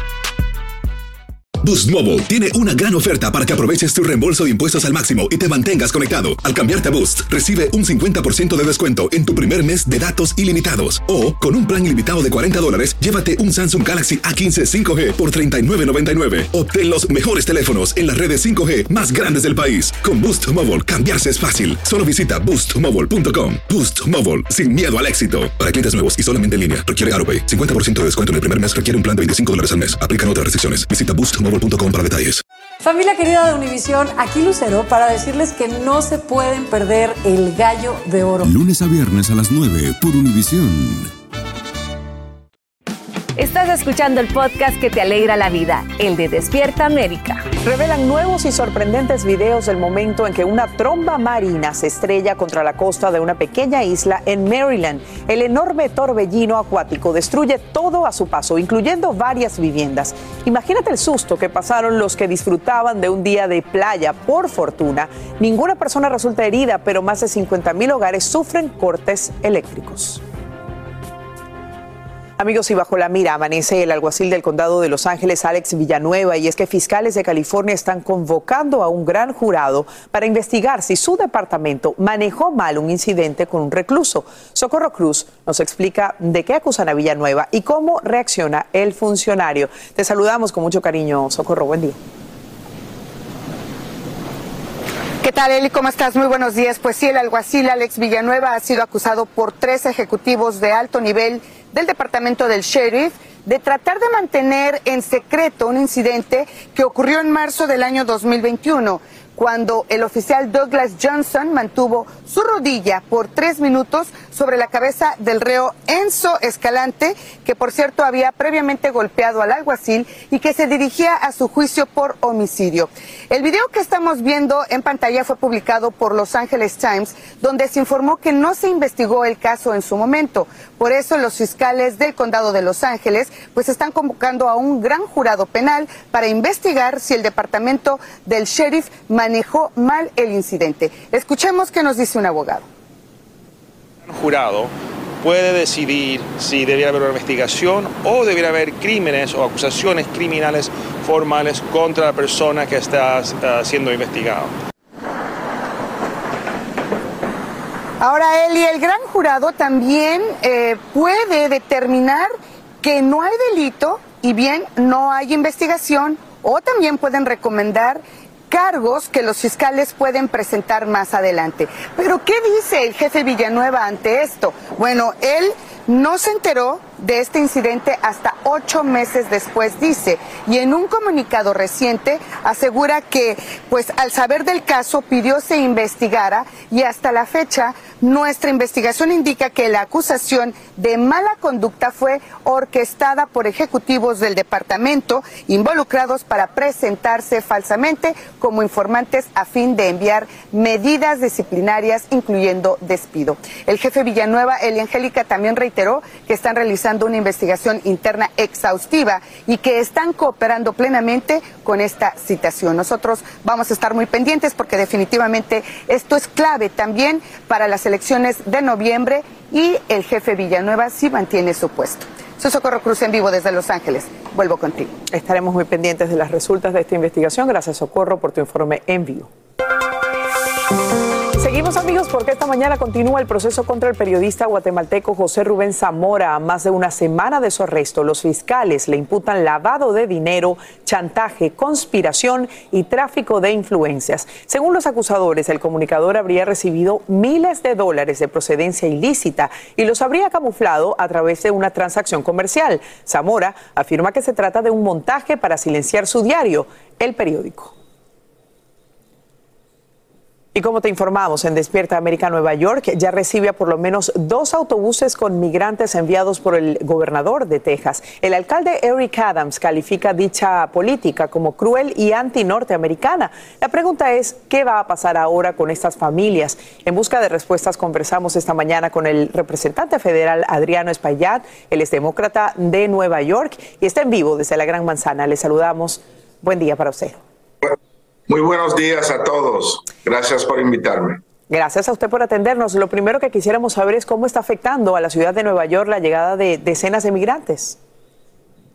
Boost Mobile tiene una gran oferta para que aproveches tu reembolso de impuestos al máximo y te mantengas conectado. Al cambiarte a Boost, recibe un 50% de descuento en tu primer mes de datos ilimitados. O, con un plan ilimitado de 40 dólares, llévate un Samsung Galaxy A15 5G por $39.99. Obtén los mejores teléfonos en las redes 5G más grandes del país. Con Boost Mobile, cambiarse es fácil. Solo visita boostmobile.com. Boost Mobile, sin miedo al éxito. Para clientes nuevos y solamente en línea, requiere AroPay. 50% de descuento en el primer mes requiere un plan de 25 dólares al mes. Aplican otras restricciones. Visita boostmobile.com para detalles. Familia querida de Univisión, aquí Lucero para decirles que no se pueden perder el gallo de oro. Lunes a viernes a las 9 por Univisión. Estás escuchando el podcast que te alegra la vida, el de Despierta América. Revelan nuevos y sorprendentes videos del momento en que una tromba marina se estrella contra la costa de una pequeña isla en Maryland. El enorme torbellino acuático destruye todo a su paso, incluyendo varias viviendas. Imagínate el susto que pasaron los que disfrutaban de un día de playa. Por fortuna, ninguna persona resulta herida, pero más de 50 mil hogares sufren cortes eléctricos. Amigos, y bajo la mira amanece el alguacil del condado de Los Ángeles, Alex Villanueva, y es que fiscales de California están convocando a un gran jurado para investigar si su departamento manejó mal un incidente con un recluso. Socorro Cruz nos explica de qué acusan a Villanueva y cómo reacciona el funcionario. Te saludamos con mucho cariño, Socorro. Buen día. ¿Qué tal, Eli? ¿Cómo estás? Muy buenos días. Pues sí, el alguacil Alex Villanueva ha sido acusado por tres ejecutivos de alto nivel del departamento del sheriff de tratar de mantener en secreto un incidente que ocurrió en marzo del año 2021 cuando el oficial Douglas Johnson mantuvo su rodilla por tres minutos sobre la cabeza del reo Enzo Escalante, que por cierto había previamente golpeado al alguacil y que se dirigía a su juicio por homicidio. El video que estamos viendo en pantalla fue publicado por Los Angeles Times, donde se informó que no se investigó el caso en su momento. Por eso los fiscales del condado de Los Ángeles pues están convocando a un gran jurado penal para investigar si el departamento del sheriff manejó mal el incidente. Escuchemos qué nos dice un abogado. Un jurado puede decidir si debiera haber una investigación o debiera haber crímenes o acusaciones criminales formales contra la persona que está uh, siendo investigada. Ahora, Eli, el gran jurado también eh, puede determinar que no hay delito y bien no hay investigación o también pueden recomendar cargos que los fiscales pueden presentar más adelante. Pero ¿qué dice el jefe Villanueva ante esto? Bueno, él no se enteró de este incidente hasta ocho meses después, dice, y en un comunicado reciente asegura que, pues al saber del caso, pidió se investigara y hasta la fecha nuestra investigación indica que la acusación de mala conducta fue orquestada por ejecutivos del departamento involucrados para presentarse falsamente como informantes a fin de enviar medidas disciplinarias, incluyendo despido. El jefe Villanueva, Eli Angélica, también reiteró que están realizando una investigación interna exhaustiva y que están cooperando plenamente con esta citación. Nosotros vamos a estar muy pendientes porque definitivamente esto es clave también para las elecciones de noviembre y el jefe Villanueva sí mantiene su puesto. Soy Socorro Cruz en vivo desde Los Ángeles. Vuelvo contigo. Estaremos muy pendientes de las resultas de esta investigación. Gracias, Socorro, por tu informe en vivo. Seguimos amigos porque esta mañana continúa el proceso contra el periodista guatemalteco José Rubén Zamora. A más de una semana de su arresto, los fiscales le imputan lavado de dinero, chantaje, conspiración y tráfico de influencias. Según los acusadores, el comunicador habría recibido miles de dólares de procedencia ilícita y los habría camuflado a través de una transacción comercial. Zamora afirma que se trata de un montaje para silenciar su diario, el periódico. Y como te informamos, en Despierta América Nueva York ya recibe a por lo menos dos autobuses con migrantes enviados por el gobernador de Texas. El alcalde Eric Adams califica dicha política como cruel y anti-norteamericana. La pregunta es, ¿qué va a pasar ahora con estas familias? En busca de respuestas conversamos esta mañana con el representante federal Adriano Espaillat, él es demócrata de Nueva York y está en vivo desde la Gran Manzana. Le saludamos. Buen día para usted. Muy buenos días a todos. Gracias por invitarme. Gracias a usted por atendernos. Lo primero que quisiéramos saber es cómo está afectando a la ciudad de Nueva York la llegada de decenas de migrantes.